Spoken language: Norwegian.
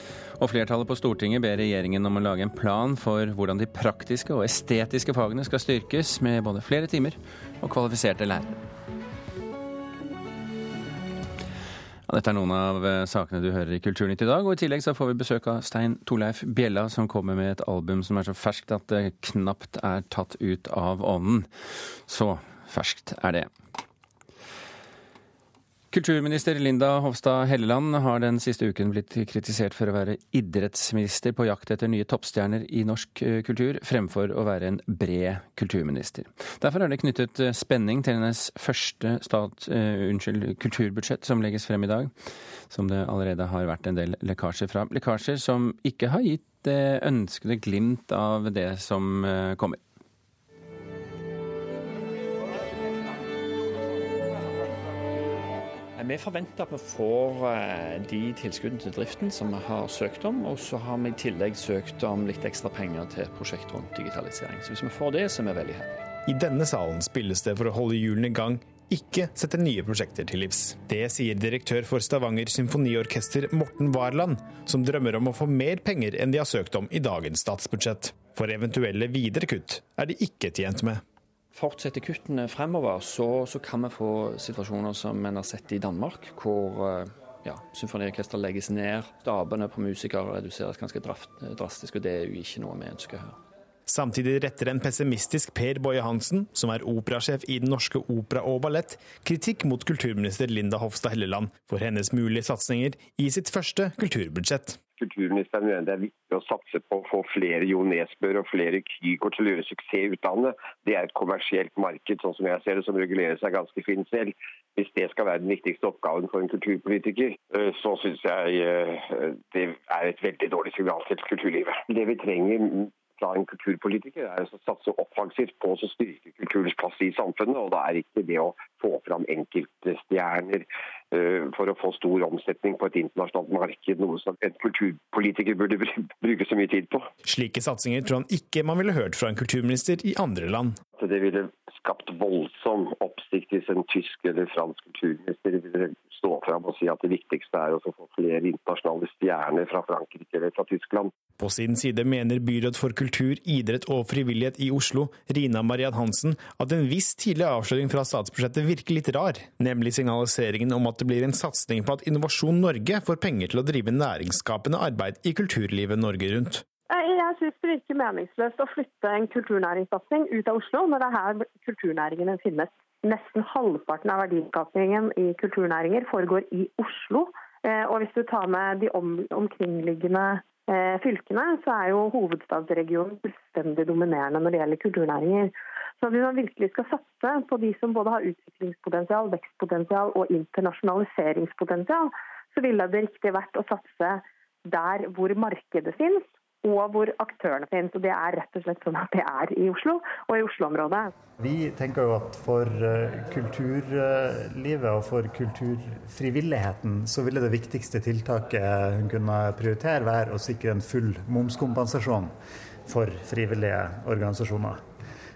Og flertallet på Stortinget ber regjeringen om å lage en plan for hvordan de praktiske og estetiske fagene skal styrkes, med både flere timer og kvalifiserte lærere. Ja, dette er noen av eh, sakene du hører i Kulturnytt i dag. Og i tillegg så får vi besøk av Stein Torleif Bjella, som kommer med et album som er så ferskt at det knapt er tatt ut av ånden. Så ferskt er det. Kulturminister Linda Hofstad Helleland har den siste uken blitt kritisert for å være idrettsminister på jakt etter nye toppstjerner i norsk eh, kultur, fremfor å være en bred kulturminister. Derfor er det knyttet eh, spenning til hennes første stat, uh, unnskyld, kulturbudsjett som legges frem i dag, som det allerede har vært en del lekkasjer fra. Lekkasjer som ikke har gitt det ønskede glimt av det som kommer. Vi forventer at vi får eh, de tilskuddene til driften som vi har søkt om. Og så har vi i tillegg søkt om litt ekstra penger til et prosjekt rundt digitalisering. Så hvis vi får det, så er vi veldig heldige. I denne salen spilles det for å holde hjulene i gang, ikke sette nye prosjekter til livs. Det sier direktør for Stavanger symfoniorkester Morten Warland, som drømmer om å få mer penger enn de har søkt om i dagens statsbudsjett. For eventuelle videre kutt er de ikke tjent med fortsetter kuttene fremover, så, så, kan vi få situasjoner som en har sett i Danmark, hvor eh, ja, symfoniorkester legges ned, stabene på musikere reduseres ganske drastisk, og det er jo ikke noe vi ønsker her. Samtidig retter en pessimistisk Per Boje Hansen, som er operasjef i Den norske opera og ballett, kritikk mot kulturminister Linda Hofstad Helleland for hennes mulige satsinger i sitt første kulturbudsjett kulturministeren mener det er viktig å satse på å få flere Jo Nesbøer og flere Kygo til å gjøre suksess i utlandet, det. Er et kommersielt marked, sånn som jeg ser det, som regulerer seg ganske fint selv. Hvis det skal være den viktigste oppgaven for en kulturpolitiker, øh, så syns jeg øh, det er et veldig dårlig signal til kulturlivet. Det vi trenger fra en kulturpolitiker er å satse offensivt på å styrke kulturens plass i samfunnet. og Da er ikke det å få fram enkeltstjerner uh, for å få stor omsetning på et internasjonalt marked noe som en kulturpolitiker burde bruke så mye tid på. Slike satsinger tror han ikke man ville hørt fra en kulturminister i andre land. Det ville skapt voldsom oppsikt hvis en tysk eller fransk kulturminister ville stå fram og si at det viktigste er å få flere internasjonale stjerner fra Frankrike eller fra Tyskland. På sin side mener byråd for kultur, idrett og frivillighet i Oslo, Rina Mariann Hansen, at en viss tidlig avsløring fra statsbudsjettet virker litt rar, nemlig signaliseringen om at det blir en satsing på at Innovasjon Norge får penger til å drive næringsskapende arbeid i kulturlivet Norge rundt. Jeg syns det virker meningsløst å flytte en kulturnæringssatsing ut av Oslo, når det er her kulturnæringene finnes. Nesten halvparten av verdiskapingen i kulturnæringer foregår i Oslo. Eh, og hvis du tar med de om, omkringliggende eh, fylkene, så er jo hovedstadsregionen fullstendig dominerende når det gjelder kulturnæringer. Så hvis man virkelig skal satse på de som både har utviklingspotensial, vekstpotensial og internasjonaliseringspotensial, så ville det riktig vært å satse der hvor markedet finnes, og hvor aktørene finnes. Og Det er rett og slett sånn at det er i Oslo og i Oslo-området. Vi tenker jo at for eh, kulturlivet og for kulturfrivilligheten så ville det viktigste tiltaket hun kunne prioritere være å sikre en full momskompensasjon for frivillige organisasjoner.